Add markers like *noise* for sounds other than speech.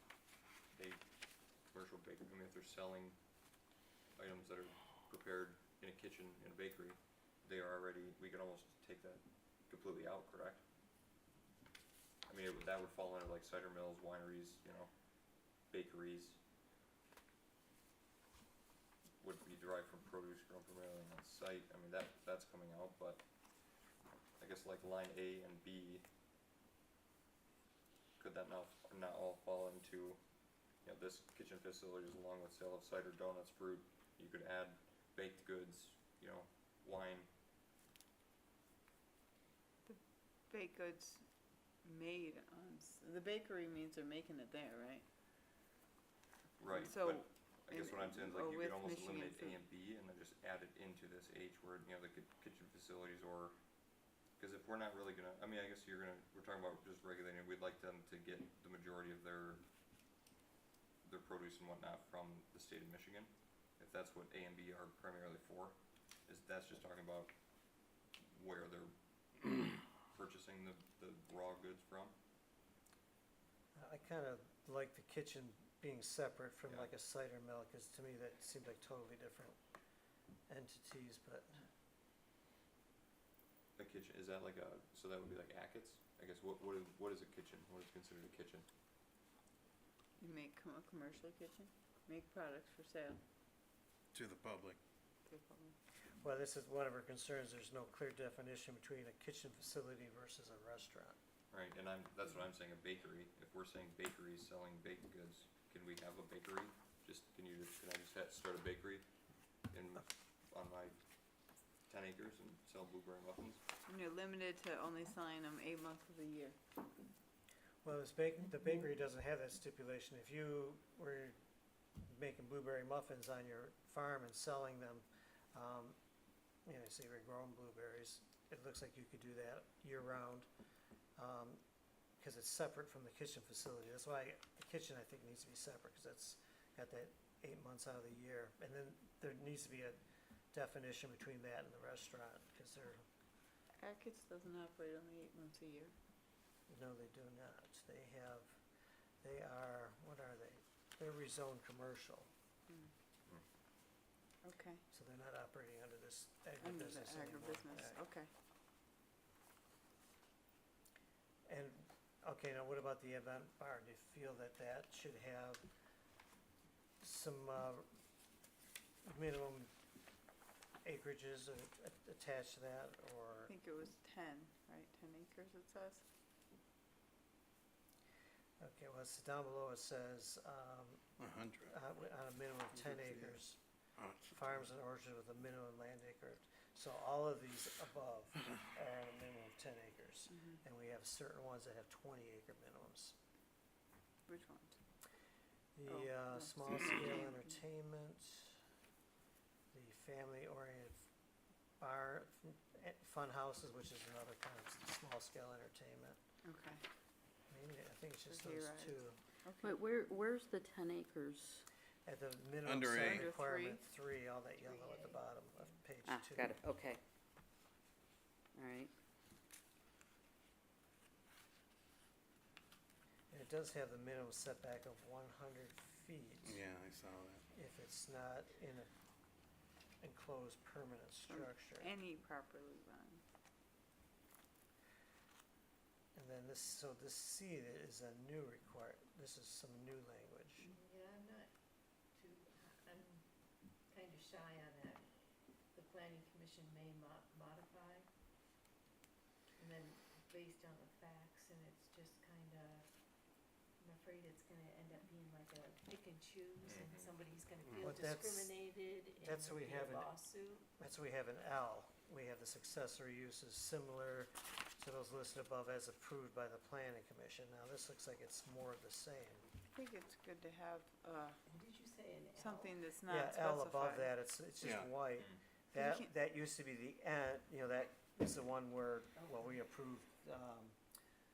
a commercial bakery, I mean, if they're selling items that are prepared in a kitchen in a bakery, they are already, we can almost take that completely out, correct? I mean, it would, that would fall under like cider mills, wineries, you know, bakeries would be derived from produce grown primarily on site, I mean, that, that's coming out, but I guess like line A and B, could that not, not all fall into, you know, this kitchen facilities along with sale of cider, donuts, fruit, you could add baked goods, you know, wine, Baked goods made on, s- the bakery means they're making it there, right? right, So, but I guess and- what I'm saying is or like you with could almost Michigan eliminate A food. and B and then just add it into this H word, you know, the ki- kitchen facilities or, cause if we're not really gonna, I mean, I guess you're gonna, we're talking about just regulating, we'd like them to get the majority of their, their produce and whatnot from the state of Michigan, if that's what A and B are primarily for, is that's just talking about where they're *clears throat* purchasing the, the raw goods from, I kinda like the kitchen being separate from Yeah. like a cider mill, cause to me that seemed like totally different entities, but a kitchen, is that like a, so that would be like Ackett's? I guess what, what is, what is a kitchen, what is considered a kitchen? you make com- a commercial kitchen, make products for sale. to the public. They're probably- Well, this is one of our concerns, there's no clear definition between a kitchen facility versus a restaurant. Right, and I'm, that's what I'm saying, a bakery, if we're saying bakeries selling baked goods, can we have a bakery? Just, can you, just- can I just ha- start a bakery in, on my ten acres and sell blueberry muffins? And you're limited to only selling them eight months of the year. Well, this bake, the bakery doesn't have that stipulation, if you were making blueberry muffins on your farm and selling them, um, you know, say you're growing blueberries, it looks like you could do that year round. Um 'cause cause it's separate from the kitchen facility, that's why the kitchen I think needs to be separate, cause that's got that eight months out of the year. And then there needs to be a definition between that and the restaurant, cause they're, Ackett's doesn't operate only eight months a year. no, they do not, they have, they are, what are they? They're rezoned commercial, Okay. so they're not operating under this Under the agribusiness anymore. Uh, agribusiness, Right. okay. And, okay, now what about the event bar? Do you feel that that should have some, uh, minimum acreages a- a- attached to that, I or, think it was ten, right, ten acres it says? okay, well, it's down below it says, um, A hundred. uh, wi- on a minimum of ten Yeah. acres, Oh, it's- farms and orchards with a minimum land acre. So all of these *clears throat* above are on a minimum of ten acres, Mm-hmm. and we have certain ones that have twenty acre minimums. Which ones? Oh, The uh, no. small scale entertainment, the family oriented bar, eh, fun houses, which is another kind of s- small scale entertainment. Okay, Maybe, I think it's just Okay, those right. two. okay. Wait, where, where's the ten acres? At the minimum Under setting eight. Under three. requirement, three, all that yellow at the bottom of page two. Ah, got it, okay. All right, And it does have the minimum setback of one hundred feet. Yeah, I saw that. if it's not in an enclosed permanent structure. Any properly run. And then this, so this C is a new require, this is some new language. Yeah, I'm not too, I'm kind of shy on that. The planning commission may mo- modify. And then based on the facts and it's just kind of, I'm afraid it's gonna end up being like a pick and choose and Mhm. somebody's gonna Mm. feel But that's- discriminated and that's there'll what we be have a in- lawsuit. That's where we have an L, we have this accessory uses similar to those listed above as approved by the planning commission. Now, this looks like it's more of the same. I think it's good to have, uh, Did you say an L? something that's Yeah, not specified. L above that, it's, it's just Yeah. white. Mm. You That, can't- that used to be the end, you know, that is the one where, well, we approved, um,